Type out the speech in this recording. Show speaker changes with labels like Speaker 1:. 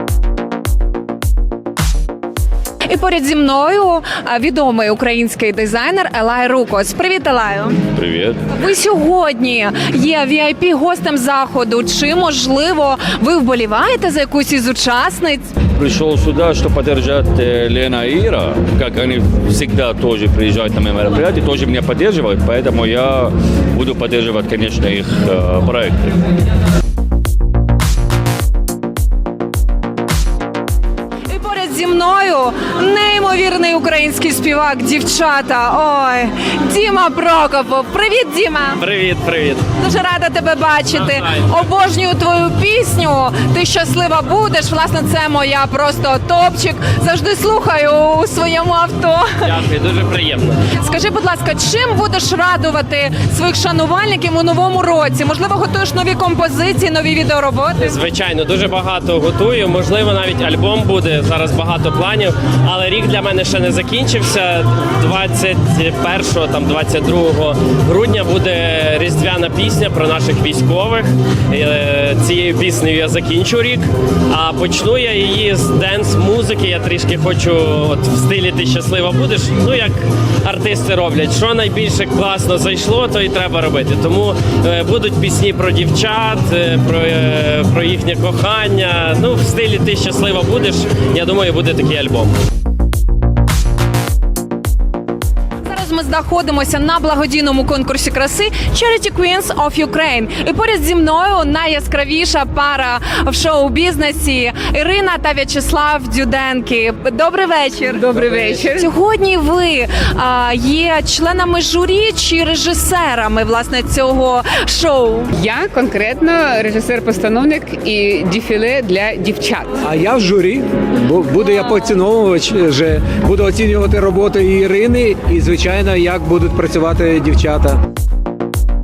Speaker 1: І поряд зі мною відомий український дизайнер Елай Рукос. Привіт, Елаю.
Speaker 2: Привет.
Speaker 1: Ви сьогодні є vip гостем заходу. Чи можливо ви вболіваєте за якусь із учасниць?
Speaker 2: пришел сюда, чтобы поддержать э, Лена и Ира, как они всегда тоже приезжают на мои мероприятия, тоже меня поддерживают, поэтому я буду поддерживать, конечно, их э, проекты.
Speaker 1: Мною неймовірний український співак, дівчата. Ой, Діма Прокопов. Привіт, Діма!
Speaker 3: Привіт, привіт.
Speaker 1: Дуже рада тебе бачити. Обожнюю твою пісню. Ти щаслива будеш. Власне, це моя просто топчик. Завжди слухаю у своєму авто.
Speaker 3: Дякую, дуже приємно.
Speaker 1: Скажи, будь ласка, чим будеш радувати своїх шанувальників у новому році? Можливо, готуєш нові композиції, нові відеороботи?
Speaker 3: Звичайно, дуже багато готую. Можливо, навіть альбом буде. Зараз багато планів. Але рік для мене ще не закінчився. 21 там 22 грудня буде різдвяна пісня про наших військових. Е, Цією піснею я закінчу рік. А почну я її з денс-музики. Я трішки хочу от в стилі ти щаслива будеш. Ну як артисти роблять. Що найбільше класно зайшло, то і треба робити. Тому е, будуть пісні про дівчат, е, про, про їхнє кохання. Ну, в стилі ти щаслива будеш. Я думаю, буде такий альбом.
Speaker 1: Ми знаходимося на благодійному конкурсі краси Charity Queens of Ukraine. І поряд зі мною найяскравіша пара в шоу-бізнесі Ірина та В'ячеслав Дюденки. Добрий вечір. Добрий вечір. Сьогодні ви а, є членами журі чи режисерами власне цього шоу.
Speaker 4: Я конкретно режисер-постановник і дефіле для дівчат.
Speaker 5: А я в журі. Бу- Буду я поціновувач, вже буду оцінювати роботу і Ірини, і звичайно, як будуть працювати дівчата.